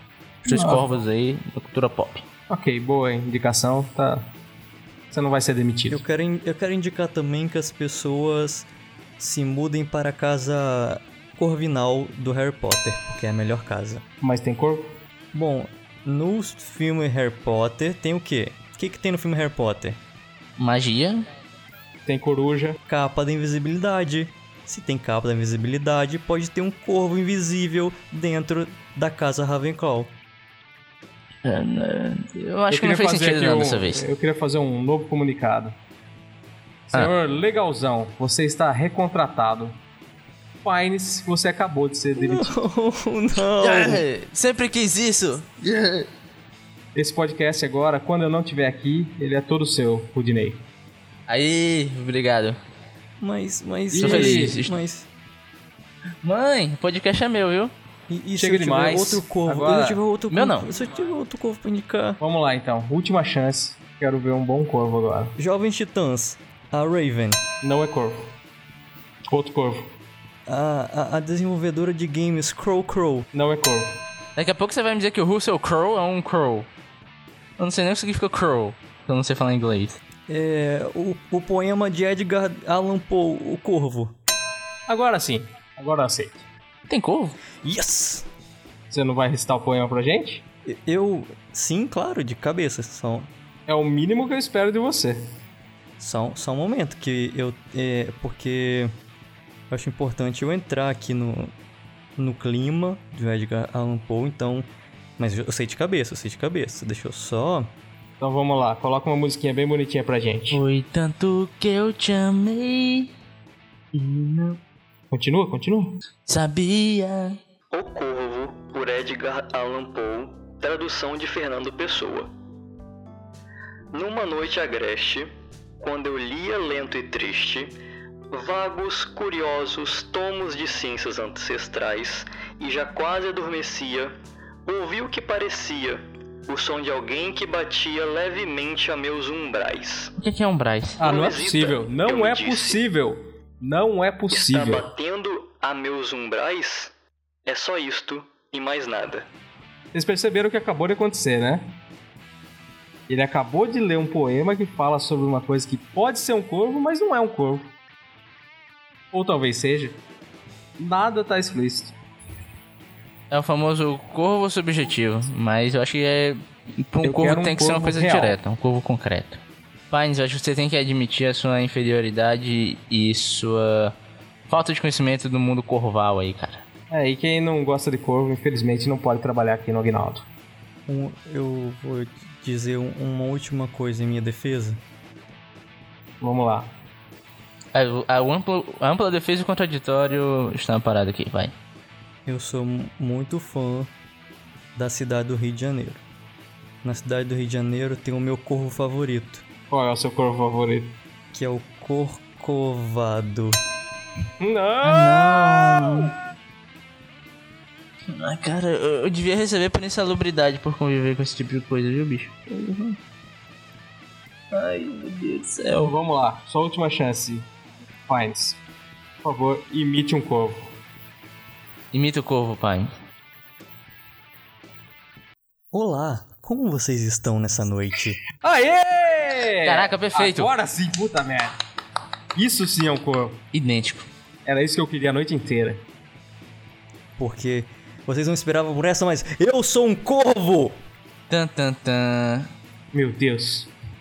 Os corvos aí da cultura pop. Ok, boa indicação. Tá. Você não vai ser demitido. Eu quero, in- eu quero indicar também que as pessoas se mudem para a casa Corvinal do Harry Potter, porque é a melhor casa. Mas tem corvo? Bom, no filme Harry Potter tem o quê? O que, que tem no filme Harry Potter? Magia. Tem coruja. Capa da invisibilidade. Se tem capa da invisibilidade, pode ter um corvo invisível dentro da casa Ravenclaw. Eu acho que não queria fez fazer sentido aqui nada um- dessa vez. Eu queria fazer um novo comunicado. Senhor Ah. Legalzão, você está recontratado. Fines, você acabou de ser demitido. Oh, não! sempre quis isso! Esse podcast agora, quando eu não estiver aqui, ele é todo seu, Rudinei. Aí, obrigado. Mas, mas, Sou mas, feliz. mas. Mãe, o podcast é meu, viu? E, e se Chega eu tiver demais. outro corvo? Agora- Eu tiver outro Meu corvo- não. Se eu tiver outro corvo pra indicar. Vamos lá então, última chance. Quero ver um bom corvo agora. Jovens Titãs, a Raven, Não é corvo. Outro corvo. a, a, a desenvolvedora de games Crow Crow. Não é corvo. Daqui a pouco você vai me dizer que o Russell Crowe é um crow. Eu não sei nem o que significa crow. Eu não sei falar inglês. É, o, o poema de Edgar Allan Poe, O Corvo. Agora sim. Agora eu aceito. Tem corvo? Yes! Você não vai recitar o poema pra gente? E- Eu, sim, claro, de cabeça. Só, É o mínimo que eu espero de você. só, só um momento que eu. É, porque eu acho importante eu entrar aqui no, no clima de Edgar Allan Poe, então. Mas eu sei de cabeça, eu sei de cabeça. Deixa eu só. Então vamos lá, coloca uma musiquinha bem bonitinha pra gente. Foi tanto que eu te amei. E não Continua, continua. sabia. O Corvo, por Edgar Allan Poe, tradução de Fernando Pessoa. Numa noite agreste, quando eu lia lento e triste, vagos, curiosos tomos de cinzas ancestrais e já quase adormecia, ouvi o que parecia, o som de alguém que batia levemente a meus umbrais. O que que é um Braz? Ah, não é Visita, possível. eu Não me é disse. possível. Não é Está possível. Tá batendo a meus umbrais? É só isto e mais nada. Vocês perceberam o que acabou de acontecer, né? Ele acabou de ler um poema que fala sobre uma coisa que pode ser um corvo, mas não é um corvo. Ou talvez seja. Nada tá explícito. É o famoso corvo subjetivo, mas eu acho que é. Pra um Eu quero corvo um tem que ser uma corvo coisa real. direta, um corvo concreto. Pines, eu acho que você tem que admitir a sua inferioridade e sua falta de conhecimento do mundo corval aí, cara. É, e quem não gosta de corvo, infelizmente, não pode trabalhar aqui no Agnaldo. Um- eu vou dizer um- uma última coisa em minha defesa. Vamos lá. A, a ampla, a ampla defesa e o contraditório está amparado aqui, vai. Eu sou mu- muito fã da cidade do Rio de Janeiro. Na cidade do Rio de Janeiro tem o meu corvo favorito, Qual é o seu corvo favorito? que é o Corcovado. Não! Ah, cara, eu, eu devia receber por insalubridade por conviver com esse tipo de coisa, viu, bicho? Uhum. Ai, meu Deus do céu. Então vamos lá, sua última chance. Pines, por favor, imite um corvo. Imita o corvo, pai. Olá, como vocês estão nessa noite? Aê! Caraca, perfeito. É, Agora sim, puta merda. Isso sim é um corvo. Idêntico. Era isso que eu queria a noite inteira. Porque vocês não esperavam por essa, mas eu sou um corvo! Tan, tan, tan. Meu Deus.